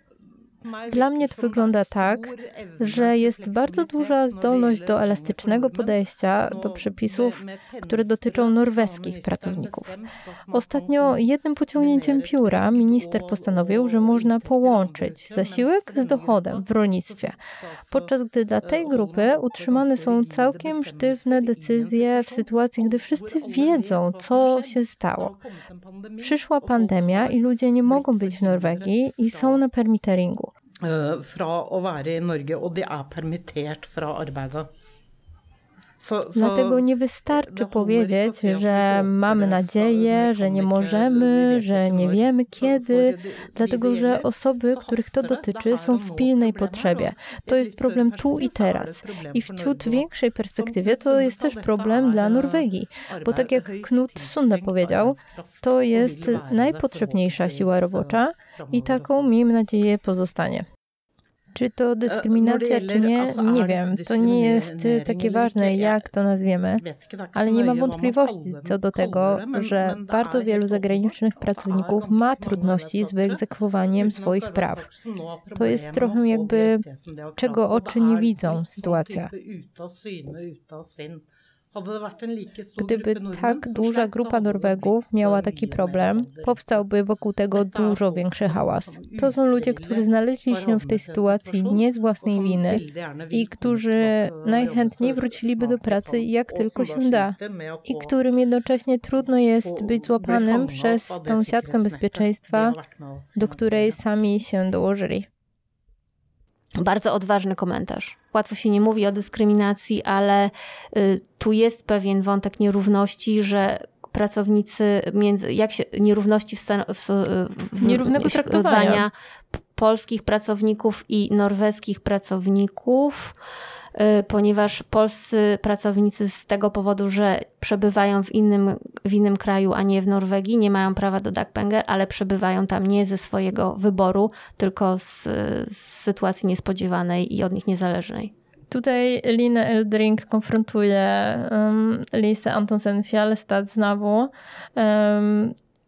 Dla mnie to wygląda tak, że jest bardzo duża zdolność do elastycznego podejścia do przepisów, które dotyczą norweskich pracowników. Ostatnio jednym pociągnięciem pióra minister postanowił, że można połączyć zasiłek z dochodem w rolnictwie, podczas gdy dla tej grupy utrzymane są całkiem sztywne decyzje w sytuacji, gdy wszyscy wiedzą, co się stało. Przyszła pandemia i ludzie nie mogą być w Norwegii i są na permitteringu. Eh, fra å være i Norge, og de er permittert fra arbeidet. Dlatego nie wystarczy powiedzieć, że mamy nadzieję, że nie możemy, że nie wiemy kiedy, dlatego że osoby, których to dotyczy, są w pilnej potrzebie. To jest problem tu i teraz. I w ciut większej perspektywie to jest też problem dla Norwegii, bo tak jak Knut Sunde powiedział, to jest najpotrzebniejsza siła robocza i taką, miejmy nadzieję, pozostanie. Czy to e, dyskryminacja, czy nie? Nie wiem. To nie jest takie ważne, jak to nazwiemy, ale nie ma wątpliwości co do tego, że bardzo wielu zagranicznych pracowników ma trudności z wyegzekwowaniem swoich praw. To jest trochę jakby czego oczy nie widzą sytuacja. Gdyby tak duża grupa Norwegów miała taki problem, powstałby wokół tego dużo większy hałas. To są ludzie, którzy znaleźli się w tej sytuacji nie z własnej winy i którzy najchętniej wróciliby do pracy jak tylko się da. i którym jednocześnie trudno jest być złapanym przez tą siatkę bezpieczeństwa, do której sami się dołożyli. Bardzo odważny komentarz. Łatwo się nie mówi o dyskryminacji, ale y, tu jest pewien wątek nierówności, że pracownicy między, jak się, nierówności w, stan, w, w nierównego traktowania polskich pracowników i norweskich pracowników Y, ponieważ polscy pracownicy z tego powodu, że przebywają w innym, w innym kraju, a nie w Norwegii, nie mają prawa do dagpenger, ale przebywają tam nie ze swojego wyboru, tylko z, z sytuacji niespodziewanej i od nich niezależnej. Tutaj Lina Eldring konfrontuje um, Lisa Antonsen Fjallstad znowu. Um,